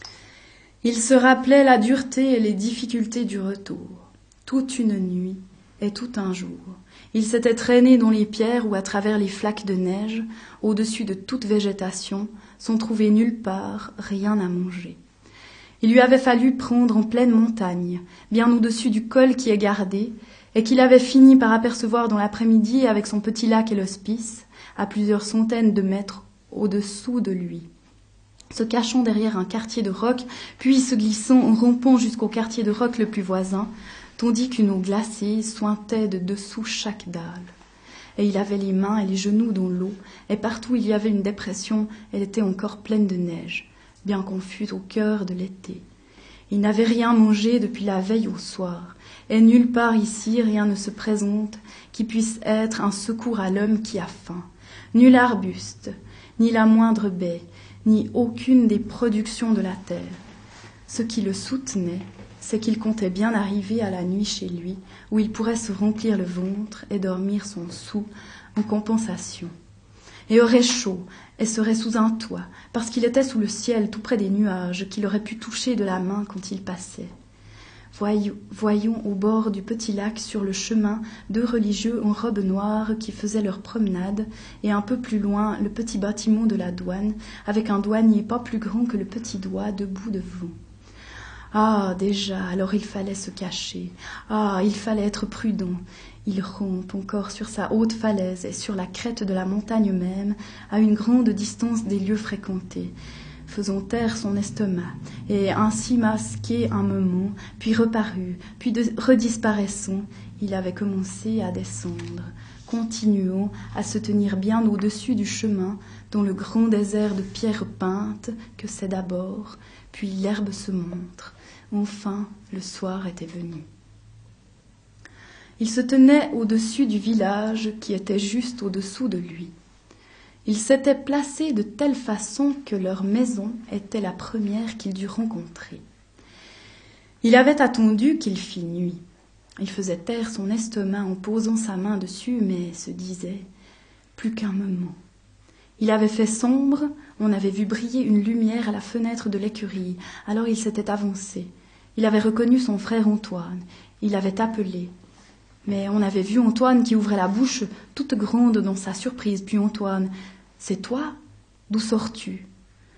Il se rappelait la dureté et les difficultés du retour. Toute une nuit et tout un jour. Il s'était traîné dans les pierres ou à travers les flaques de neige, au-dessus de toute végétation, sans trouver nulle part rien à manger. Il lui avait fallu prendre en pleine montagne, bien au-dessus du col qui est gardé, et qu'il avait fini par apercevoir dans l'après-midi avec son petit lac et l'hospice, à plusieurs centaines de mètres au-dessous de lui. Se cachant derrière un quartier de roc, puis se glissant en rompant jusqu'au quartier de roc le plus voisin, tandis qu'une eau glacée sointait de dessous chaque dalle. Et il avait les mains et les genoux dans l'eau, et partout il y avait une dépression, elle était encore pleine de neige, bien qu'on fût au cœur de l'été. Il n'avait rien mangé depuis la veille au soir, et nulle part ici rien ne se présente qui puisse être un secours à l'homme qui a faim nul arbuste, ni la moindre baie, ni aucune des productions de la terre. Ce qui le soutenait, c'est qu'il comptait bien arriver à la nuit chez lui, où il pourrait se remplir le ventre et dormir son sou en compensation. Et aurait chaud, et serait sous un toit, parce qu'il était sous le ciel tout près des nuages qu'il aurait pu toucher de la main quand il passait. Voyons, au bord du petit lac sur le chemin deux religieux en robe noire qui faisaient leur promenade, et un peu plus loin le petit bâtiment de la douane, avec un douanier pas plus grand que le petit doigt debout devant. Ah, déjà, alors il fallait se cacher. Ah, il fallait être prudent. Il rompt encore sur sa haute falaise et sur la crête de la montagne même, à une grande distance des lieux fréquentés faisant taire son estomac, et ainsi masqué un moment, puis reparu, puis redisparaissant, il avait commencé à descendre, continuant à se tenir bien au-dessus du chemin, dont le grand désert de pierres peintes que c'est d'abord, puis l'herbe se montre. Enfin, le soir était venu. Il se tenait au-dessus du village qui était juste au-dessous de lui. Ils s'étaient placés de telle façon que leur maison était la première qu'il dut rencontrer. Il avait attendu qu'il fît nuit. Il faisait taire son estomac en posant sa main dessus, mais se disait plus qu'un moment. Il avait fait sombre, on avait vu briller une lumière à la fenêtre de l'écurie, alors il s'était avancé. Il avait reconnu son frère Antoine, il avait appelé. Mais on avait vu Antoine qui ouvrait la bouche toute grande dans sa surprise, puis Antoine c'est toi? D'où sors-tu?